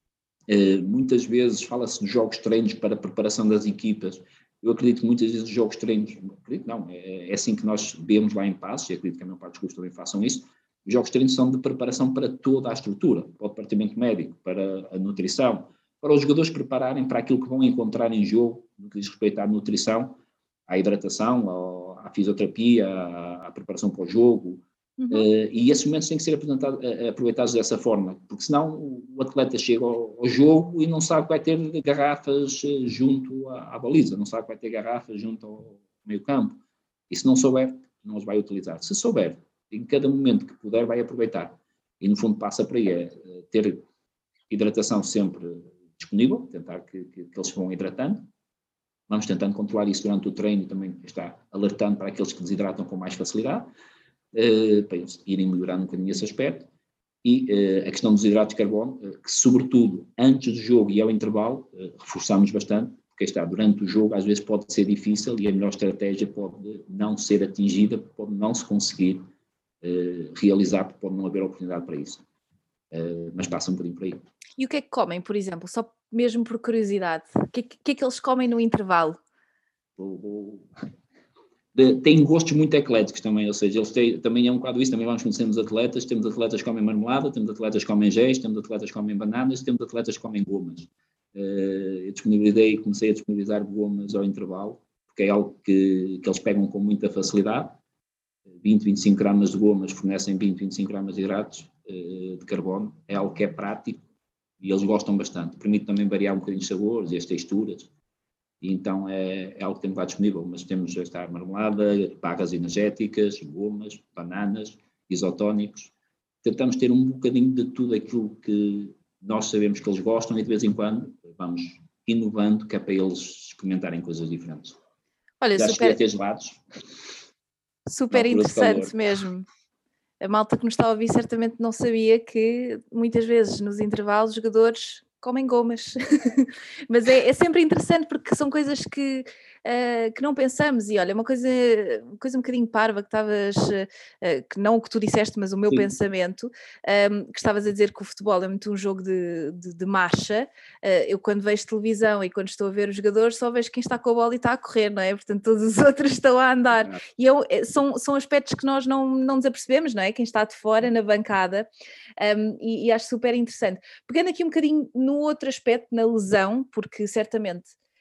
Eh, muitas vezes fala-se de jogos treinos para a preparação das equipas. Eu acredito que muitas vezes os jogos treinos, acredito não, é, é, assim que nós vemos lá em Passos, e acredito que a maior parte dos clubes também façam isso, os jogos treinos são de preparação para toda a estrutura, para o departamento médico, para a nutrição, para os jogadores prepararem para aquilo que vão encontrar em jogo, no que diz respeito à nutrição, à hidratação, à fisioterapia, à, preparação para o jogo, Uhum. Uh, e esses momentos têm que ser uh, aproveitados dessa forma, porque senão o atleta chega ao, ao, jogo e não sabe que vai ter garrafas junto à, à, baliza, não sabe que vai ter garrafas junto ao meio campo. E se não souber, não os vai utilizar. Se souber, em cada momento que puder, vai aproveitar. E no fundo passa por aí, é ter hidratação sempre disponível, tentar que, que, que eles vão hidratando. Vamos tentando controlar isso durante o treino, também está alertando para aqueles que desidratam com mais facilidade uh, para eles irem melhorando um bocadinho esse aspecto. E uh, a questão dos hidratos de carbono, uh, que sobretudo antes do jogo e ao intervalo, reforçamos bastante, porque está, durante o jogo às vezes pode ser difícil e a melhor estratégia pode não ser atingida, pode não se conseguir realizar, porque pode não haver oportunidade para isso. mas passa um bocadinho por aí. E o que é que comem, por exemplo, só mesmo por curiosidade? O que, é que, é que eles comem no intervalo? Têm gostos muito ecléticos também, ou seja, eles têm, também é um bocado isso, também vamos conhecendo os atletas, temos atletas que comem marmelada, temos atletas que comem géis, temos atletas que comem bananas, temos atletas que comem gomas. Uh, eu disponibilizei, comecei a disponibilizar gomas ao intervalo, porque é algo que, que eles pegam com muita facilidade, 20, 25 gramas de gomas fornecem 20, 25 gramas de hidratos uh, de carbono, é algo que é prático e eles gostam bastante, permite também variar um bocadinho os sabores e as texturas, e então é, é algo que temos lá disponível, mas temos esta marmelada, barras energéticas, gomas, bananas, isotónicos. Tentamos ter um bocadinho de tudo aquilo que nós sabemos que eles gostam e de vez em quando vamos inovando, que é para eles experimentarem coisas diferentes. Olha, Já super... ter gelados. Super interessante mesmo. A malta que nos está a ouvir certamente não sabia que muitas vezes nos intervalos os jogadores comem gomas. Mas é, é, sempre interessante porque são coisas que, uh, que não pensamos. E olha, uma coisa, uma coisa um bocadinho parva que estavas, uh, que não o que tu disseste, mas o meu Sim. pensamento, um, ehm, que estavas a dizer que o futebol é muito um jogo de, de, de marcha. Uh, eu, quando vejo televisão e quando estou a ver os jogadores, só vejo quem está com a bola e está a correr, não é? Portanto, todos os outros estão a andar. E eu, são, são aspectos que nós não, não nos apercebemos, não é? Quem está de fora, na bancada, um, ehm, e, e acho super interessante. Pegando aqui um bocadinho no outro aspecto, na lesão, porque certamente